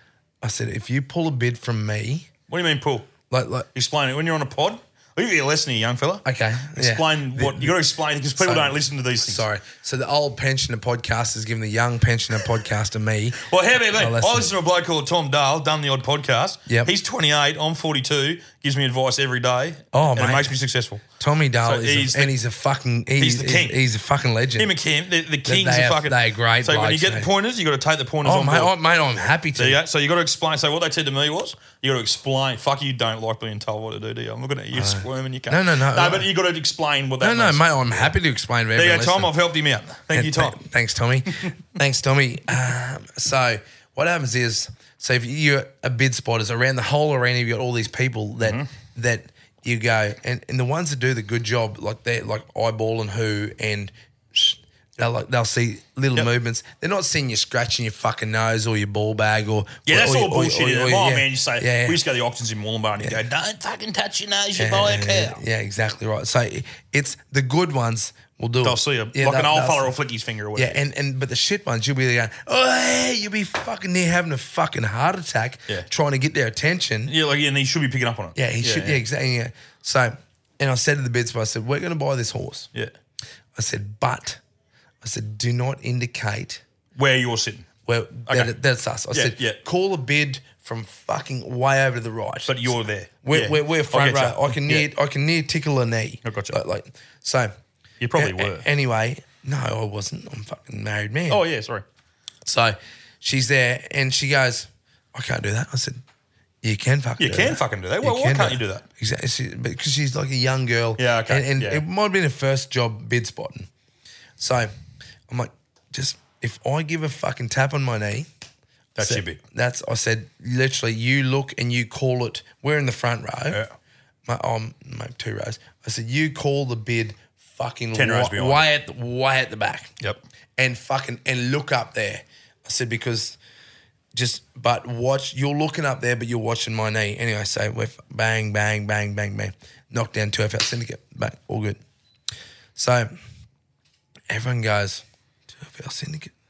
I said if you pull a bid from me, What do you mean, Paul? like like Explain it. When you're on a pod, I'll give you a lesson here, young fella. okay, yeah. Explain what you got to explain because people Sorry. don't listen to these things. Sorry. So the old pensioner podcast has given the young pensioner podcast to me. Well, how about I'll that? listen. I listen to a bloke called Tom Dale, done the odd podcast. Yep. He's 28, I'm 42, gives me advice every day. Oh, and mate. it makes me successful. Tommy Dahl So is, he's a, the- and he's a fucking he's, the he's- king. He's, a fucking legend. Him and Kim, the, the kings they are are- fucking. they're great So when you blokes, get mate. the pointers, you got to take the pointers oh on mate, board. oh, mate, I'm happy to. There you go. So you got to explain. So what they said to me was, you got to explain. Fuck, you don't like being told what to do, do you? I'm looking at you squirming. You can't. No, no, no. No, but you got to explain what that. No, no, means. mate, I'm happy to explain. to There you everyone go, Tom. listening. I've helped him out. Thank you, Tom. Th- Thanks, Tommy. thanks, Tommy. Um, so what happens is, so if you're a bid spotters around the whole arena, you've got all these people that Mm-hmm. that you go and, and the ones that do the good job, like they like eyeballing who and they'll like they'll see little Yep. movements. They're not seeing you scratching your fucking nose or your ball bag or Yeah, that's or- or- all or- bullshit. or- isn't it? or- my yeah. man, you say Yeah, yeah. we just go to the auctions in Wollumbar and you go, "Don't fucking touch your nose, you buy a cow." Yeah, yeah, exactly right. So i- it's the good ones will do. They'll it. see you Yeah, like an they'll- old they'll fella see- will flick his finger away. Yeah, and, and but the shit ones, you'll be going, oh, you'll be fucking near having a fucking heart attack Yeah. trying to get their attention. yeah, like and he should be picking up on it. Yeah, he should. Yeah, exactly. Yeah. So, and I said to the bids, I said, we're going to buy this horse. yeah. I said, but I said, do not indicate Where you're sitting, where Okay. that, that's us. I Yeah, said, yeah. call a bid from fucking way over to the right. but you're there. we're, Yeah. we're, we're front I row. getcha. I can near I can near tickle a knee. I gotcha. Like, like so. You probably a- were. a- anyway, no, I wasn't. I'm a fucking married man. Oh yeah, sorry. So she's there and she goes, I can't do that. I said, You can fucking You do can that. fucking do that. Well, why can't you do that? Exactly. She, because she's like a young girl. Yeah, okay. And, and Yeah. it might have been her first job bid spotting. So I'm like, just if I give a fucking tap on my knee, That's so your bit. That's I said literally. You look and you call it. We're in the front row. Yeah. My um, my two rows. I said you call the bid. Fucking Ten rows wa- behind. way at the, way at the back. Yep. And fucking and look up there. I said because just but watch. You're looking up there, but you're watching my knee. Anyway, so we're f- bang bang bang bang bang. Knock down two F out syndicate. Bang. All good. So everyone goes two F out syndicate